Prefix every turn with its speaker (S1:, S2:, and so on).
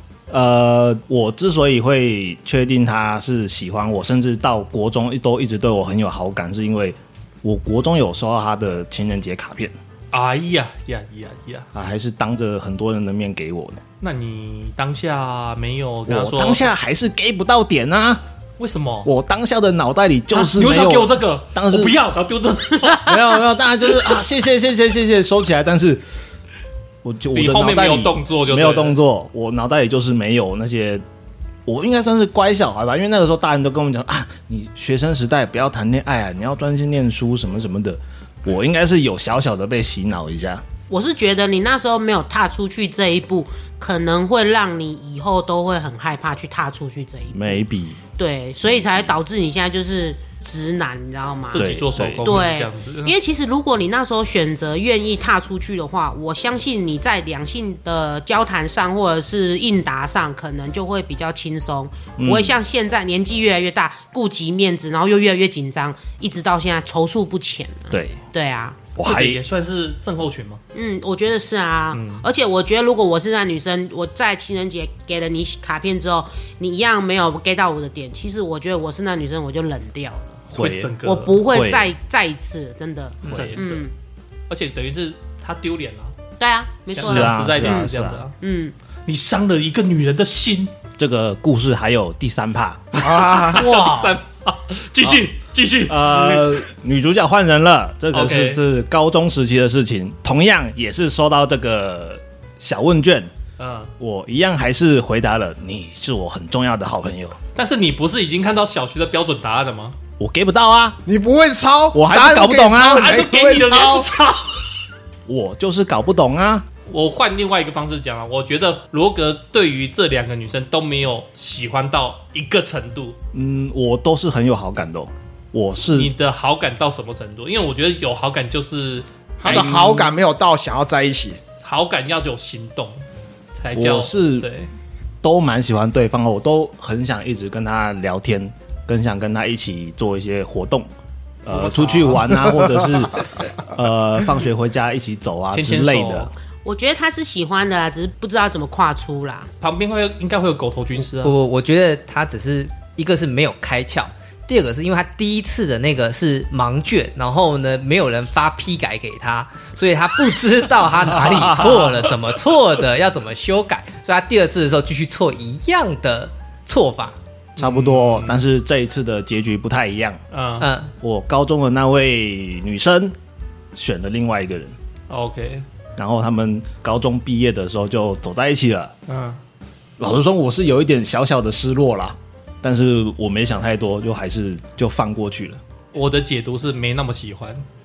S1: 呃，我之所以会确定他是喜欢我，甚至到国中都一直对我很有好感，是因为我国中有收到他的情人节卡片
S2: 哎呀呀呀呀！
S1: 啊，还是当着很多人的面给我的。
S2: 那你当下没有跟他
S1: 我
S2: 说？
S1: 当下还是给不到点啊，
S2: 为什么？
S1: 我当下的脑袋里就是
S2: 啊你为
S1: 没
S2: 什么要
S1: 有。
S2: 给我这个？
S1: 当时
S2: 我不要，然后丢这
S1: 没有没有，当然就是啊，谢谢谢谢谢谢，收起来。但是我就我
S2: 你
S1: 的
S2: 后
S1: 脑
S2: 面
S1: 袋
S2: 没
S1: 里
S2: 有动作就
S1: 没有
S2: 对了
S1: 动作，我脑袋里就是没有那些。我应该算是乖小孩吧，因为那个时候大人都跟我们讲啊，你学生时代不要谈恋爱啊，你要专心念书什么什么的。我应该是有小小的被洗脑一下，
S3: 我是觉得你那时候没有踏出去这一步，可能会让你以后都会很害怕去踏出去这一步。
S1: maybe
S3: 对，所以才导致你现在就是直男，你知道吗？
S2: 自己做手工
S3: 对
S2: 这样子，嗯
S3: 因为其实如果你那时候选择愿意踏出去的话，我相信你在两性的交谈上或者是应答上，可能就会比较轻松，不会像现在年纪越来越大，顾及面子，然后又越来越紧张，一直到现在踌躇不前
S2: 嗯
S3: 啊
S1: 对，
S3: 对啊，
S1: 我
S2: 这
S1: 还
S2: 个也算是症候群吗？
S3: 嗯，我觉得是啊，而且我觉得如果我是那女生，我在情人节给了你卡片之后，你一样没有 get 到我的点，其实我觉得我是那女生，我就冷掉了，
S1: 会
S2: 整个
S3: 我不会
S1: 会
S3: 再再一次，真的，
S2: 整个，
S3: 嗯，
S2: 而且等于是他丢脸了，
S3: 对啊，没错
S1: 是
S3: 啊，
S1: 啊
S2: 讲实在点
S1: 是啊
S2: 是这样子啊，
S3: 嗯。
S2: 你伤了一个女人的心，
S1: 这个故事还有第 三 part，
S4: 啊，
S2: 哇，三八，继
S1: 啊
S2: 续继续，
S1: 呃，女主角换人了，这个是
S2: OK
S1: 是高中时期的事情，同样也是收到这个小问卷，
S2: 嗯，
S1: 我一样还是回答了，你是我很重要的好朋友，
S2: 但是你不是已经看到小学的标准答案了吗？
S1: 我给不到啊，
S4: 你不会抄，
S1: 我还是
S4: 答案
S1: 搞不懂啊
S4: 给
S2: 答案
S4: 你
S2: 都
S4: 抄
S2: 给
S4: 你还
S2: 你
S4: 不会
S2: 了，你还
S4: 抄
S2: 不。抄。
S1: 我就是搞不懂啊。
S2: 我换另外一个方式讲啊了，我觉得罗格对于这两个女生都没有喜欢到一个程度，
S1: 嗯，我都是很有好感的哦、我
S2: 你
S1: 是
S2: 的好感到什么程度？因为我觉得有好感就是
S4: 他的好感没有到想要在一起，
S2: 好感要有行动才叫
S1: 我是
S2: 对，
S1: 都蛮喜欢对方的，我都很想一直跟他聊天，更想跟他一起做一些活动，
S4: 我
S1: 呃，
S4: 操
S1: 出去玩啊，或者是呃放学回家一起走啊
S2: 牵
S1: 之
S2: 牵手
S1: 类的。
S3: 我觉得他是喜欢的啦，啊只是不知道怎么跨出啦。
S2: 旁边会有应该会有狗头军师啊
S5: 不，，我觉得他只是一个是没有开窍，第二个是因为他第一次的那个是盲卷，然后呢没有人发批改给他，所以他不知道他哪里错了，怎么错的，要怎么修改，所以他第二次的时候继续错一样的错法。
S1: 差不多，但是这一次的结局不太一样。
S2: 嗯
S5: 嗯，
S1: 我高中的那位女生选了另外一个人，
S2: ，OK，
S1: 然后他们高中毕业的时候就走在一起了。
S2: 嗯，
S1: 老实说，我是有一点小小的失落啦，但是我没想太多，就还是就放过去了。
S2: 我的解读是没那么喜欢，